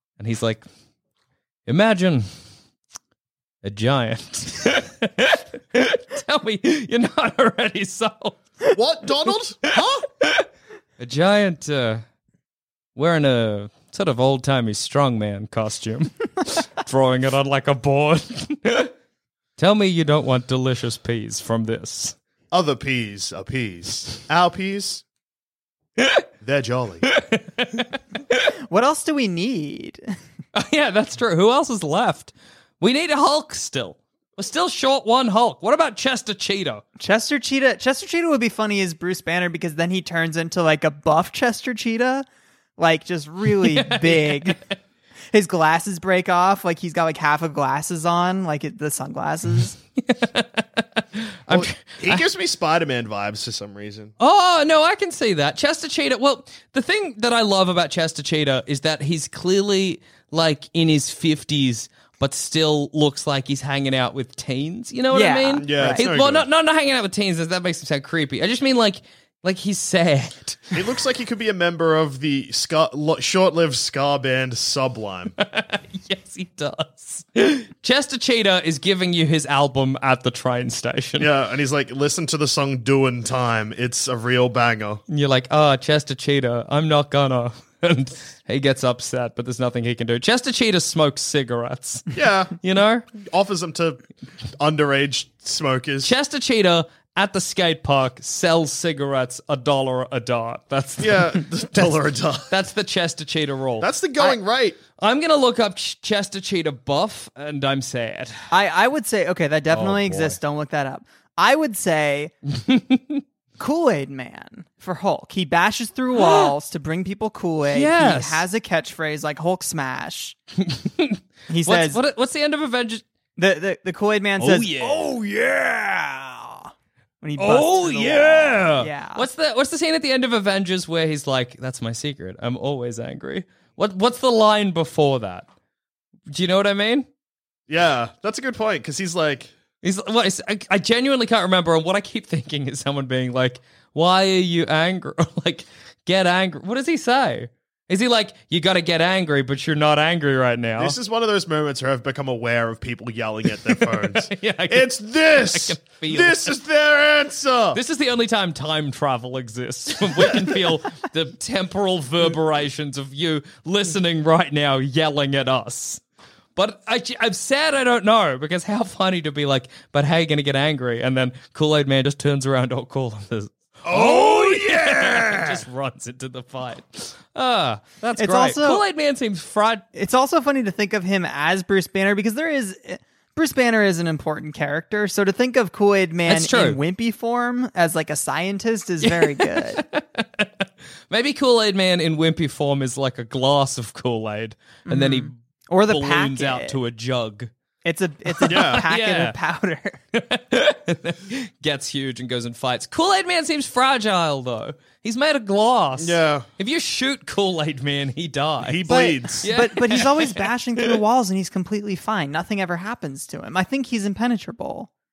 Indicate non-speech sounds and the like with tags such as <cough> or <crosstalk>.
And he's like, imagine a giant. <laughs> Tell me you're not already sold <laughs> what, Donald? Huh? a giant uh, wearing a sort of old timey strongman <laughs> costume, throwing it on like a board. <laughs> Tell me you don't want delicious peas from this. Other peas are peas. Our <laughs> peas, they're jolly. What else do we need? Oh, yeah, that's true. Who else is left? We need a Hulk still. We're still short one Hulk. What about Chester Cheeto? Chester Cheetah. Chester Cheetah would be funny as Bruce Banner because then he turns into like a buff Chester Cheetah, like just <laughs> really big. His glasses break off, like he's got like half of glasses on, like it, the <laughs> sunglasses. I'm, He gives me Spider Man vibes for some reason. Oh, no, I can see that. Chester Cheetah. Well, the thing that I love about Chester Cheetah is that he's clearly like in his 50s, but still looks like he's hanging out with teens. You know what Yeah. I mean? Yeah, it's He- no well, good. not, not, not hanging out with teens. That makes him sound creepy. I just mean like, like he's sad. <laughs> He looks like he could be a member of the Scar- lo- short lived Scar band Sublime. yes, he does. Chester Cheetah is giving you his album at the train station. Yeah, and he's like, listen to the song Doin' Time. It's a real banger. And you're like, oh, Chester Cheetah, I'm not gonna. <laughs> And he gets upset, but there's nothing he can do. Chester Cheetah smokes cigarettes. Yeah. You know? Offers them to underage smokers. Chester Cheetah at the skate park sells cigarettes a dollar a dart. That's the, yeah, the dollar a dime. <laughs> That's the Chester Cheetah rule. That's the going rate. I'm gonna look up Ch- Chester Cheetah buff, and I'm sad. I, I would say, okay, Oh, that definitely exists. Don't look that up. I would <laughs> say Kool Aid Man for Hulk. He bashes <gasps> through walls to bring people Kool Aid. Yes. He has a catchphrase like Hulk Smash. <laughs> he What's, says, what, what's the end of Avengers? the, the, the Kool Aid Man says, Oh yeah. When he busts Oh through the yeah. wall. Yeah. What's the What's the scene at the end of Avengers where he's like, "That's my secret. I'm always angry." What What's the line before that? Do you know what I mean? Yeah, that's a good point because he's like, He's, what, is- I, I genuinely can't remember. And what I keep thinking is someone being like, why are you angry? <laughs> Or like, get angry. What does he say? Is he like, you got to get angry, but you're not angry right now? this is one of those moments where I've become aware of people yelling at their phones. <laughs> Yeah, I can- it's this. I can feel this is their answer. this is the only time time travel exists <laughs> when we can feel the temporal reverberations of you listening right now yelling at us. But I, I'm sad I don't know because how funny to be like, but how are you going to get angry? And then Kool Aid Man just turns around all cool and says, <laughs> Oh, yeah! just runs into the fight. Ah, that's It's great. also- Kool Aid Man seems fried. It's also funny to think of him as Bruce Banner because there is eh, Bruce Banner is an important character. So to think of Kool Aid Man in That's true. wimpy form as like a scientist <laughs> is very good. Maybe Kool Aid Man in wimpy form is like a glass of Kool Aid, and then he Mm. Or the balloons packet. out to a jug, it's a it's a packet <laughs> Yeah. of <laughs> powder. gets huge, and goes and fights. Kool Aid Man seems fragile though. He's made of glass. Yeah. If you shoot Kool Aid Man, he dies. He But- bleeds. But, but he's always bashing <laughs> through walls and he's completely fine. Nothing ever happens to him. I think he's impenetrable.